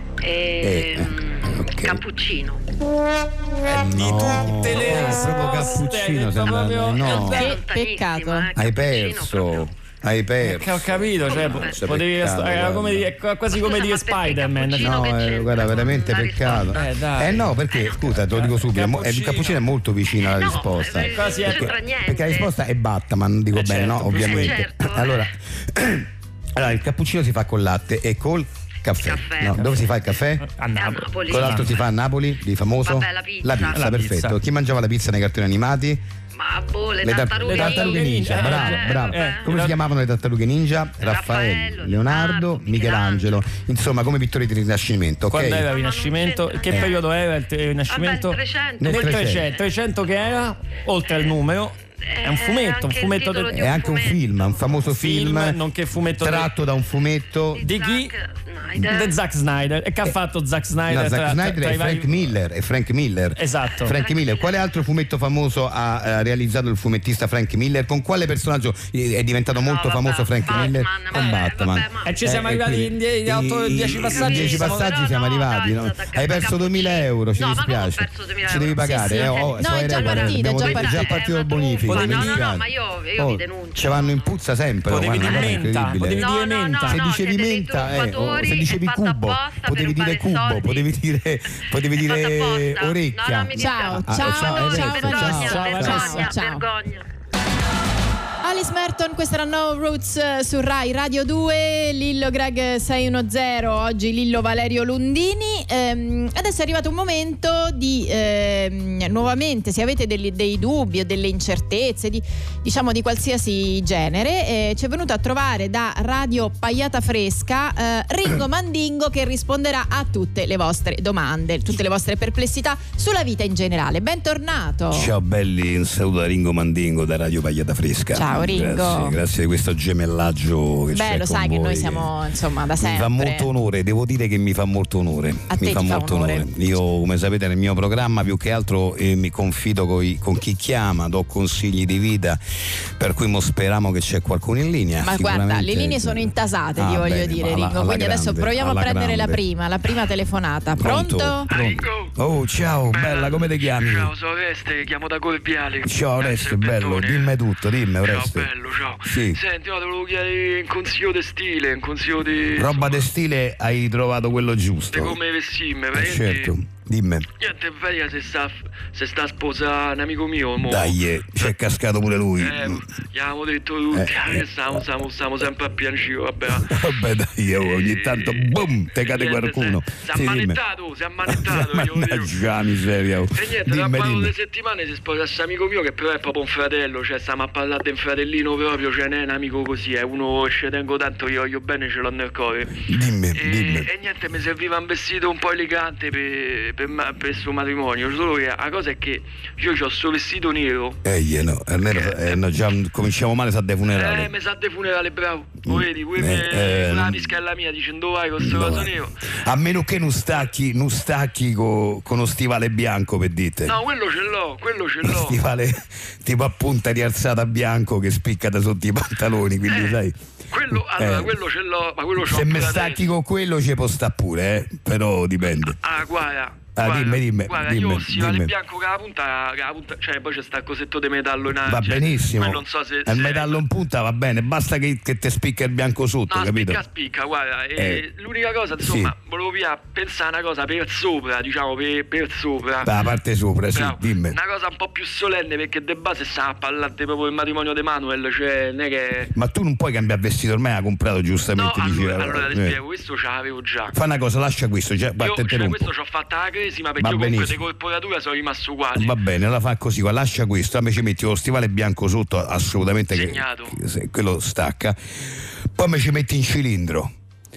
Ehm, eh, ok. Cappuccino. Di No. tutte le Oh. Eh, risposte, proprio Cappuccino, hai detto sembra- proprio- no. Eh, Che lontanissima, peccato. eh, Hai Cappuccino proprio. perso. Hai perso. Che ho capito, cioè, Vabbè. potevi Peccato, era come guarda. dire- è quasi Ma come scusa, ma dire perché Spider-Man. cioè, Cappuccino? No, che eh, c'entra guarda, con veramente la peccato. risposta? Eh, dai. Eh, no, perché, scusa, te lo dico subito, è mo- è- il Cappuccino. cappuccino è molto vicino alla eh, No, risposta. eh, Quasi non ecco. c'entra niente. Perché la risposta è Batman, dico Eh, bene, certo, no? Bruce Wayne. Ovviamente. Eh, certo. Allora, allora, il cappuccino si fa col latte e col caffè. Caffè. No, dove si fa il caffè? A Napoli. A Napoli. Con l'altro si fa a Napoli, di famoso? Vabbè, la pizza. La pizza. perfetto. Chi mangiava la pizza nei cartoni animati? Ma boh, le, tar- tartarughe. le tartarughe ninja, ninja, bravo, eh, bravo. vabbè. Come si chiamavano le tartarughe ninja? Raffaello, Leonardo, Leonardo, Michelangelo. Michelangelo. Insomma, come pittori di rinascimento, ok? Quando era No, il no, Rinascimento? non c'entra Che niente. periodo era il t- il Rinascimento? il 300. Nel Nel 300. 300. 300 che era, oltre al numero, è un Eh, fumetto, un anche il fumetto titolo del- di È anche un fumetto. film, un famoso film, Film, nonché fumetto tratto da un fumetto di chi? Zack Snyder. De Zack Snyder. E che ha fatto Zack Snyder? Eh, No, tra- Zack tra- Snyder tra e i vari- Frank Miller. E Frank Miller. Esatto. Frank Miller, quale altro fumetto famoso ha eh, realizzato il fumettista Frank Miller? Con quale personaggio eh, è diventato molto vabbè, famoso Frank Batman, Miller? vabbè, Con Batman. vabbè, ma- E ci siamo arrivati in die- in otto- Eh, i- dieci i- passaggi, in dieci ci siamo- passaggi siamo Però no, arrivati. dai, no? da- Hai da perso 2000 euro, ci No, ma come ho dispiace. perso 2000 Ci devi euro? pagare. Sì, sì, eh, ok. oh, No, è so i già regole, partito, abbiamo è già detto, partito. partito È una il truffa, dico, Potevi mi no, no, dispiace. no, ma io- io vi denuncio. Ci vanno in puzza sempre. Potevi dire guarda, guarda, è menta, incredibile. potevi No, dire no, no, cioè, menta. no, se dicevi siete dei menta, eh, o truffatori, se dicevi è fatto cubo, apposta potevi per dire rubare cubo, soldi. potevi dire, potevi È fatto dire apposta. orecchia. Ah, No, no, mi Ciao, dispiace. ciao, ciao, vergogna, vergogna, ciao, vergogna, ciao, ciao. vergogna. Alice Merton, questa era No Roots eh, su Rai Radio 2, Lillo Greg 610, oggi Lillo Valerio Lundini. Ehm, adesso è arrivato un momento di, ehm, nuovamente, se avete degli- dei dubbi o delle incertezze, di, diciamo di qualsiasi genere, eh, ci è venuto a trovare da Radio Pagliata Fresca eh, Ringo Mandingo che risponderà a tutte le vostre domande, tutte le vostre perplessità sulla vita in generale. Bentornato! Ciao belli, un saluto da Ringo Mandingo da Radio Pagliata Fresca. Ciao, Ringo. Grazie, grazie di questo gemellaggio che c'è Beh, lo con sai che voi, noi siamo insomma da Mi fa sempre. molto onore, devo dire che mi fa molto onore. A mi te fa ti fa molto onore. Io, come sapete, nel mio programma più che altro eh, mi confido coi- con chi chiama, do consigli di vita, per cui mo speriamo che c'è qualcuno in linea. Ma guarda, sicuramente. le linee sono intasate, ti Ah, voglio bene, dire, alla- Ringo. alla Quindi adesso grande, proviamo a alla prendere la grande. prima, la prima telefonata. Pronto? Ringo? Oh, ciao, bella, come ti chiami? Ciao, sono Oreste, chiamo da Corviale. Ciao, Oreste, bello, dimmi tutto, dimmi, Oreste. eh. Ciao, bello, ciao. Sì. Senti, no, te volevo chiedere un consiglio di stile, un consiglio di... Roba de stile, hai trovato quello di giusto. come vestirmi, Eh, perché certo, dimmi. Niente, Veria se sta, se sta a sposare un amico mio, mo. Dai, eh, c'è cascato pure lui. Mm. Eh, gli avevamo detto tutti, Eh, eh. eh, stiamo, stiamo, stiamo sempre a piangere, vabbè. Vabbè dai, oh, ogni tanto boom, te cade Niente, qualcuno. Si è Sì, dimmi. ammanettato, si è ammanettato. io lo dico. Mannaggia la miseria. oh. E niente, da un Dimmi, paio dimmi. di settimane si sposa questo amico mio che però è proprio un fratello, cioè stiamo a parlare di un fratellino proprio, cioè non è un amico così, è uno che ci tengo tanto, io voglio bene, ce l'ho nel cuore. Dimmi, dimmi. Eh, E, e niente, mi serviva un vestito un po' elegante per, per, ma- per suo matrimonio, solo che la cosa è che io ho sto vestito nero. Ehi, eh, no, eh, nero- eh, no, già mm, cominciamo male, sa dei funerali. Eh, mi sa di funerale, bravo. Lo Mm. vedi, qui Eh, mi eh, la non- pischella mia dicendo vai con questo No, coso eh. nero. A meno che non stacchi, non stacchi co- con uno stivale bianco per dite. No, quello ce l'ho, quello ce Uno l'ho. stivale tipo a punta di alzata bianco che spicca da sotto i pantaloni, quindi Eh, sai. Quello, allora, Eh. quello ce l'ho, ma quello ce l'ho. Se mi pure stacchi adesso. con quello ci può sta pure, eh, però dipende. Ah, guarda. Ah, guarda, dimmi, dimmi, Guarda, dimmi, io ho stivale dimmi. bianco che ha la punta, che ha la punta, cioè poi c'è sta cosetto di metallo in Va cioè, benissimo. poi non so se... il se- metallo in punta va bene, basta che, che te spicca il bianco sotto, No, capito? spicca spicca, guarda. e Eh. L'unica cosa, insomma, volevo via pensare a una cosa per sopra, diciamo, per, per sopra. La parte sopra, Ah, sì, Bravo. dimmi. Una cosa un po' più solenne perché de base sta a parlare proprio il matrimonio di Manuel, cioè non è che... Ma tu non puoi cambiare vestito, ormai ha comprato No, giustamente. allora, diceva, allora ti eh. spiego, questo ce l'avevo già. Fa una cosa, lascia questo, già, Io, guarda, te cioè, interrompo. questo ci ho fatto la crisi, ma perché Va io comunque di benissimo. corporatura sono rimasto uguale. Va bene, allora fa così, qua, lascia questo, a me ci metti lo stivale bianco sotto, assolutamente che, Segnato. che se- quello stacca. Poi me ci metti in cilindro.